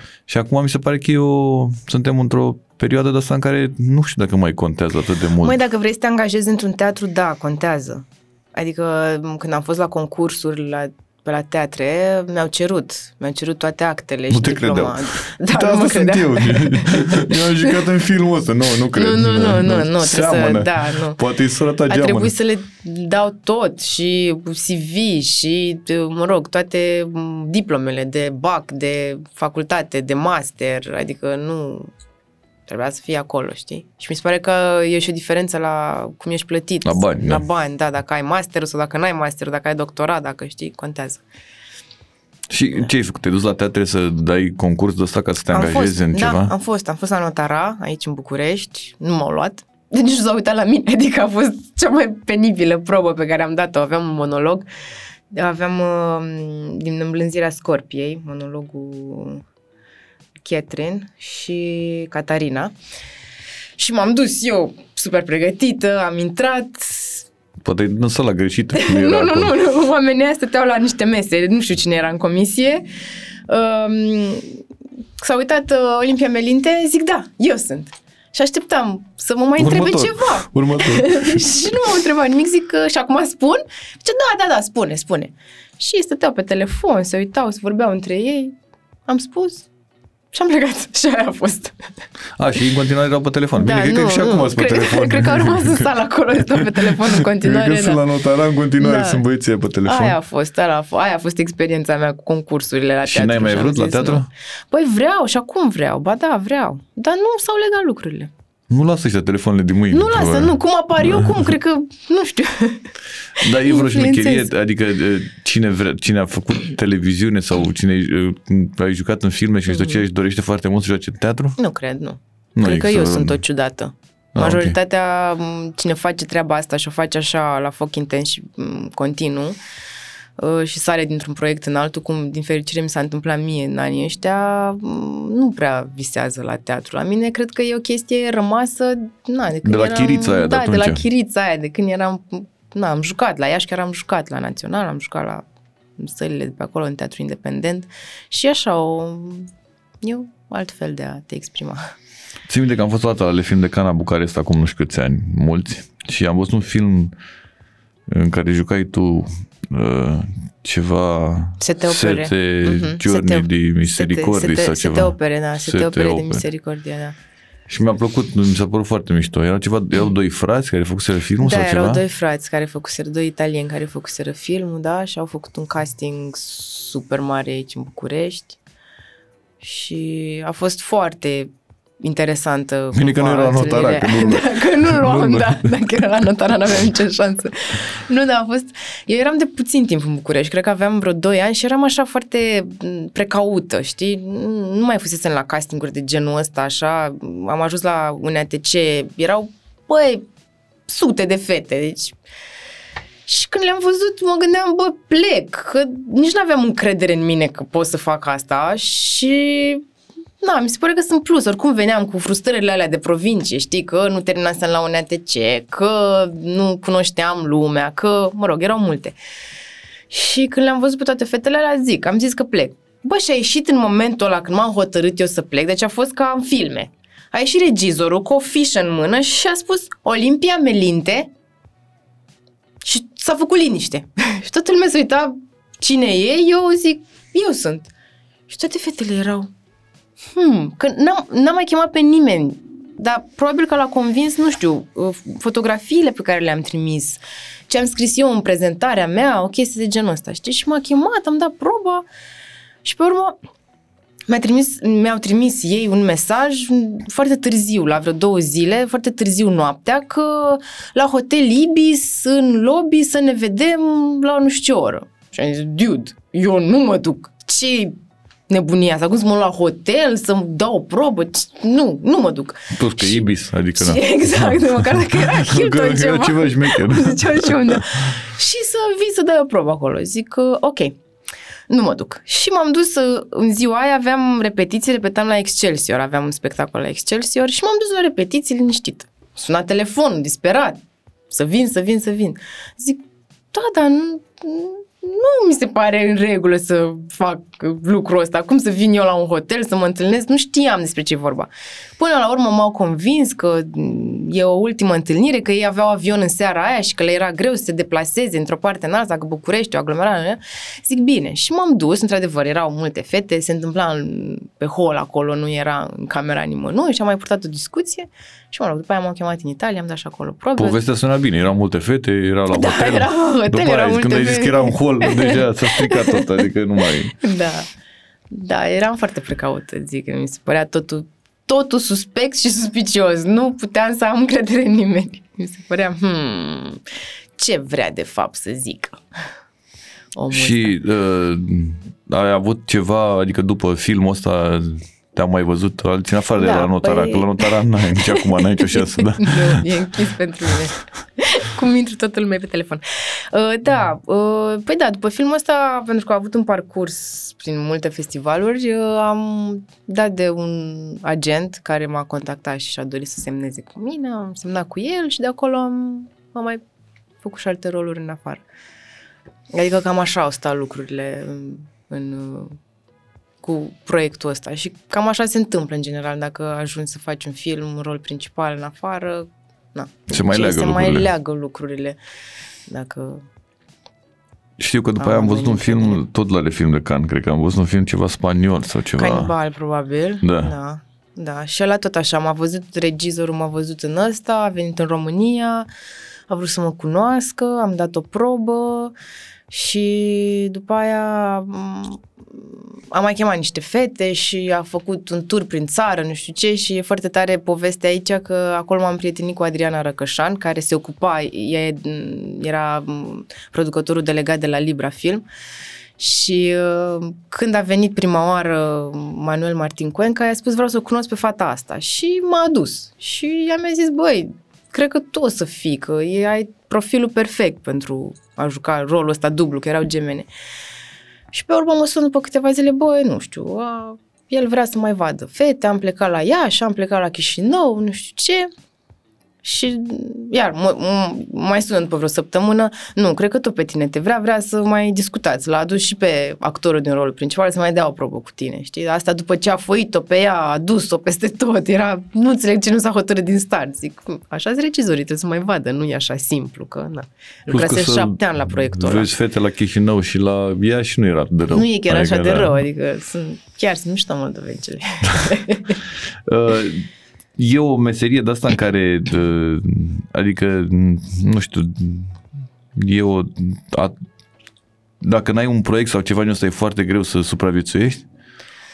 Și acum mi se pare că e o, suntem într-o perioadă de asta în care nu știu dacă mai contează atât de mult. Măi, dacă vrei să te angajezi într-un teatru, da, contează. Adică m, când am fost la concursuri la, pe la teatre, mi-au cerut, mi-au cerut toate actele Nu și te diploma. credeau. Da, Uite, nu mă asta sunt credeau. eu. Eu am jucat în filmul ăsta. Nu, nu cred. Nu, nu, nu, nu, nu, trebuie Seamănă. să, da, nu. Poate e sora ta A geamănă. trebuit să le dau tot și CV și, mă rog, toate m, diplomele de BAC, de facultate, de master, adică nu trebuia să fie acolo, știi? Și mi se pare că e și o diferență la cum ești plătit. La bani, La da. bani, da, dacă ai master sau dacă n-ai master, dacă ai doctorat, dacă știi, contează. Și ce ai făcut? Te-ai dus la teatre să dai concurs de ăsta ca să te am angajezi fost, în da, ceva? am fost, am fost la Notara, aici în București, nu m-au luat. Deci nici nu s-au uitat la mine, adică a fost cea mai penibilă probă pe care am dat-o. Aveam un monolog, aveam uh, din îmblânzirea Scorpiei, monologul Catherine și Catarina. Și m-am dus eu super pregătită, am intrat, Poate ai dansat la greșit. nu, era nu, acolo. nu, nu, oamenii ăia stăteau la niște mese, nu știu cine era în comisie. Um, s-a uitat uh, Olimpia Melinte, zic da, eu sunt. Și așteptam să mă mai întrebe Următor. ceva. Următor. și nu m-a întrebat nimic, zic că și acum spun? Zice, da, da, da, spune, spune. Și stăteau pe telefon, se uitau, se vorbeau între ei. Am spus și am plecat. Și aia a fost. A, și în continuare erau pe telefon. Bine, cred că și acum sunt pe cred, telefon. Cred că au rămas în sală acolo, stau pe telefon în continuare. Cred că da. sunt la notara în continuare, Da. sunt băieții pe telefon. Aia a fost, aia a fost, aia a fost experiența mea cu concursurile la Și teatru. n-ai mai am vrut la zis, teatru? Nu. Păi vreau și acum vreau, ba da, vreau. Dar nu s-au legat lucrurile. Nu lasă ăștia telefoanele de mâine. Nu lasă, nu, cum apar eu, cum, cred că, nu știu. Dar e vreo șmecherie, Influențez. adică e, cine, vrea, cine a făcut televiziune sau cine e, ai jucat în filme și după aceea își dorește foarte mult să joace în teatru? Nu cred, nu. Nu Cred că există eu vreun- sunt o ciudată. Ah, Majoritatea, m, cine face treaba asta și o face așa la foc intens și m, continuu uh, și sare dintr-un proiect în altul, cum din fericire mi s-a întâmplat mie în anii ăștia, m, nu prea visează la teatru. La mine cred că e o chestie rămasă na, de, când De la eram, chirița aia de Da, de la atunci. chirița aia, de când eram, na, am jucat la Iași, chiar am jucat la Național, am jucat la sălile de pe acolo, în teatru independent și așa o, eu altfel de a te exprima. Țin minte că am fost o dată la film de Cana Bucarest acum nu știu câți ani, mulți, și am văzut un film în care jucai tu uh, ceva Sete opere. Sete Mhm. Journey Sete- di Misericordi sete, sau sete ceva. opere, da, sete, Sete opere de opere. misericordia, da. Și mi-a plăcut, mi s-a părut foarte mișto. Erau ceva, erau doi frați care făcuseră filmul Da, sau erau ceva? doi frați care făcuseră, doi italieni care făcuseră filmul, da, și au făcut un casting super mare aici în București și a fost foarte interesantă. Bine că nu cumva era la notara, întâlnirea. că nu- Dacă nu nu- luam, nu- da, dacă era la notara n-aveam nicio șansă. Nu, da, a fost... Eu eram de puțin timp în București, cred că aveam vreo 2 ani și eram așa foarte m, precaută, știi? Nu mai fusesem la castinguri de genul ăsta, așa. Am ajuns la un ATC, erau, băi, sute de fete, deci... Și când le-am văzut, mă gândeam, bă, plec, că nici nu aveam încredere în mine că pot să fac asta și Da, mi se pare că sunt plus. Oricum veneam cu frustrările alea de provincie, știi, că nu terminasem la un ATC, că nu cunoșteam lumea, că, mă rog, erau multe. Și când le-am văzut pe toate fetele alea, zic, am zis că plec. Bă, și a ieșit în momentul ăla când m-am hotărât eu să plec, deci a fost ca în filme. A ieșit regizorul cu o fișă în mână și a spus Olimpia Melinte și s-a făcut liniște. și toată lumea se uita cine e, eu zic, eu sunt. Și toate fetele erau, hmm, că n-am, n-am mai chemat pe nimeni, dar probabil că l-a convins, nu știu, uh, fotografiile pe care le-am trimis, ce am scris eu în prezentarea mea, o chestie de genul ăsta, știi? Și m-a chemat, am dat proba și pe urmă mi-a trimis, mi-au trimis ei un mesaj foarte târziu, la vreo două zile, foarte târziu noaptea, că la Hotel Ibis, în lobby, să ne vedem la nu știu ce oră. Și am zis, dude, eu nu mă duc. Ce nebunia asta? Cum să mă duc la hotel, să-mi dau o probă? Ce- Nu, nu mă duc. Plus că Ibis, adică Și da. exact, măcar dacă era Hilton Era ceva. ceva șmecher. Ziceau și unde. și să vii să dai o probă acolo. Zic că, ok, nu mă duc. Și m-am dus, uh, în ziua aia aveam repetiții, repetam la Excelsior, aveam un spectacol la Excelsior și m-am dus la repetiții liniștit. Suna telefonul, disperat, să vin, să vin, să vin. Zic, da, dar nu, nu mi se pare în regulă să fac lucrul ăsta. Cum să vin eu la un hotel, să mă întâlnesc? Nu știam despre ce e vorba. Până la urmă m-au convins că mm, e o ultimă întâlnire, că ei aveau avion în seara aia și că le era greu să se deplaseze într-o parte în alta, că București, o aglomerare. Zic, bine. Și m-am dus, într-adevăr, erau multe fete, se întâmpla în, pe hol acolo, nu era în camera nimănui și am mai purtat o discuție și, mă rog, după aia m-au chemat în Italia, am dat și acolo probe. Povestea suna bine, erau multe fete, era la Da, hotel. era la hotel, După erau aia, multe când ai zis că fete. era un hol, deja s-a stricat tot, adică nu mai... Da. Da, eram foarte precaută, zic, că mi se părea totul, totul suspect și suspicios. Nu puteam să am încredere în nimeni. Mi se părea, hmm, ce vrea de fapt să zică omul ăsta. Și uh, ai avut ceva, adică după filmul ăsta te-am mai văzut alții în afară de Da, la notara, păi- că la notara n-ai nici acum, n-ai nicio șansă, da? Nu, e închis pentru mine. Cum intru toată lumea pe telefon. Uh, da, uh, păi da, după filmul ăsta, pentru că a avut un parcurs prin multe festivaluri, uh, am dat de un agent care m-a contactat și și-a dorit să semneze cu mine, am semnat cu el și de acolo am, am mai făcut și alte roluri în afară. Adică cam așa au stat lucrurile în, în uh, cu proiectul ăsta și cam așa se întâmplă în general dacă ajungi să faci un film, un rol principal în afară, na. Se mai ce leagă se mai lucrurile. leagă lucrurile. Dacă Știu că după Am aia am văzut un venit în film, tot la de film de Can, cred că am văzut un film ceva spaniol sau ceva. canibal probabil. Da. da. Da, și ăla tot așa, m-a văzut regizorul, m-a văzut în ăsta, a venit în România, a vrut să mă cunoască, am dat o probă și după aia m, am mai chemat niște fete și a făcut un tur prin țară, nu știu ce, și e foarte tare povestea aici că acolo m-am prietenit cu Adriana Răcășan, care se ocupa, ea e- era m, producătorul delegat de la Libra Film Și uh, când a venit prima oară Manuel Martin Cuenca, i-a spus vreau să o cunosc pe fata asta și m-a adus. Și i-am zis, băi, cred că tu o să fii, că e, ai profilul perfect pentru a juca rolul ăsta dublu, că erau gemene. Și pe urmă mă sun după câteva zile, băi, nu știu, a, el vrea să mai vadă fete, am plecat la Iași, am plecat la Chișinău, nu știu ce. Și iar m- m- mai sună după vreo săptămână, nu, cred că tot pe tine te vrea, vrea să mai discutați. L-a adus și pe actorul din rolul principal să mai dea o probă cu tine, știi? Asta după ce a foit-o pe ea, a dus-o peste tot, era, nu înțeleg ce nu s-a hotărât din start. Zic, așa sunt regizorii, trebuie să mai vadă, nu e așa simplu, că na. Lucrase șapte ani la proiectul ăla. Vezi fete la Chișinău și la ea și nu era de rău. Nu e chiar Adică așa de era- rău, adică sunt, chiar sunt mișto moldovencele. Uh, E o meserie de asta în care, uh, adică, nu știu, e o... A, dacă n-ai un proiect sau ceva din ăsta, e foarte greu să supraviețuiești?